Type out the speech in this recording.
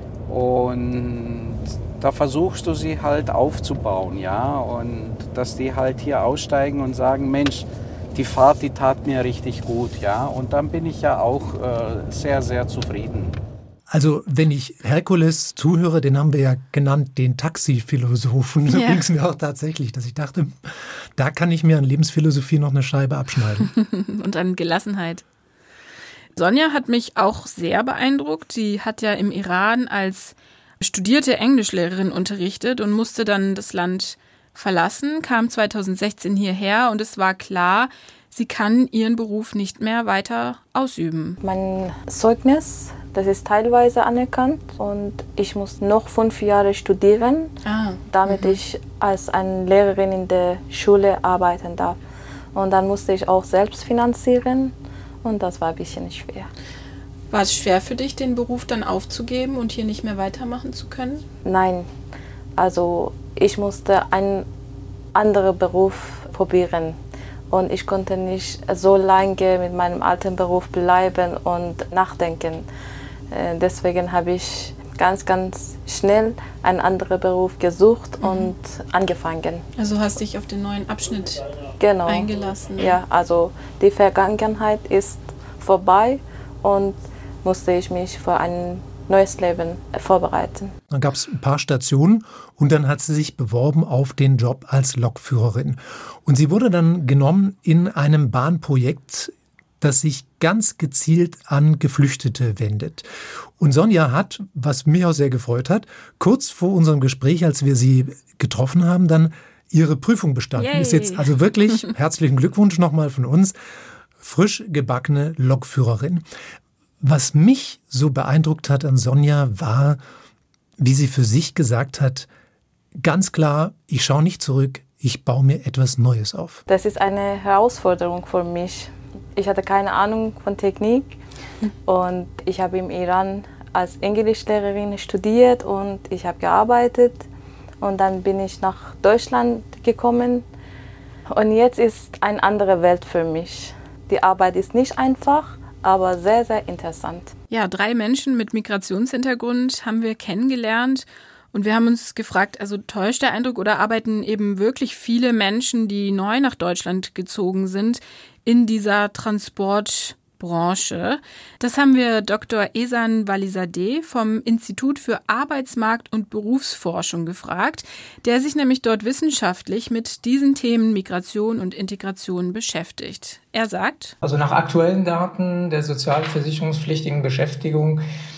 Und da versuchst du sie halt aufzubauen, ja. Und dass die halt hier aussteigen und sagen, Mensch, die Fahrt, die tat mir richtig gut, ja. Und dann bin ich ja auch äh, sehr, sehr zufrieden. Also, wenn ich Herkules zuhöre, den haben wir ja genannt, den Taxiphilosophen. So ja. ging es mir auch tatsächlich, dass ich dachte, da kann ich mir an Lebensphilosophie noch eine Scheibe abschneiden. Und an Gelassenheit. Sonja hat mich auch sehr beeindruckt. Sie hat ja im Iran als studierte Englischlehrerin unterrichtet und musste dann das Land verlassen, kam 2016 hierher und es war klar, sie kann ihren Beruf nicht mehr weiter ausüben. Mein Zeugnis, das ist teilweise anerkannt und ich muss noch fünf Jahre studieren, ah. damit mhm. ich als eine Lehrerin in der Schule arbeiten darf. Und dann musste ich auch selbst finanzieren und das war ein bisschen schwer. War es schwer für dich, den Beruf dann aufzugeben und hier nicht mehr weitermachen zu können? Nein, also ich musste einen anderen Beruf probieren und ich konnte nicht so lange mit meinem alten Beruf bleiben und nachdenken. Äh, deswegen habe ich ganz, ganz schnell einen anderen Beruf gesucht mhm. und angefangen. Also hast dich auf den neuen Abschnitt genau. eingelassen. Ja, also die Vergangenheit ist vorbei und musste ich mich für ein neues Leben vorbereiten. Dann gab es ein paar Stationen und dann hat sie sich beworben auf den Job als Lokführerin. Und sie wurde dann genommen in einem Bahnprojekt das sich ganz gezielt an Geflüchtete wendet. Und Sonja hat, was mich auch sehr gefreut hat, kurz vor unserem Gespräch, als wir sie getroffen haben, dann ihre Prüfung bestanden. Yay. Ist jetzt also wirklich herzlichen Glückwunsch nochmal von uns. Frisch gebackene Lokführerin. Was mich so beeindruckt hat an Sonja war, wie sie für sich gesagt hat, ganz klar, ich schaue nicht zurück, ich baue mir etwas Neues auf. Das ist eine Herausforderung für mich, ich hatte keine Ahnung von Technik und ich habe im Iran als Englischlehrerin studiert und ich habe gearbeitet und dann bin ich nach Deutschland gekommen und jetzt ist eine andere Welt für mich. Die Arbeit ist nicht einfach, aber sehr, sehr interessant. Ja, drei Menschen mit Migrationshintergrund haben wir kennengelernt und wir haben uns gefragt, also täuscht der Eindruck oder arbeiten eben wirklich viele Menschen, die neu nach Deutschland gezogen sind, in dieser Transportbranche. Das haben wir Dr. Esan Walizadeh vom Institut für Arbeitsmarkt und Berufsforschung gefragt, der sich nämlich dort wissenschaftlich mit diesen Themen Migration und Integration beschäftigt. Er sagt, also nach aktuellen Daten der sozialversicherungspflichtigen Beschäftigung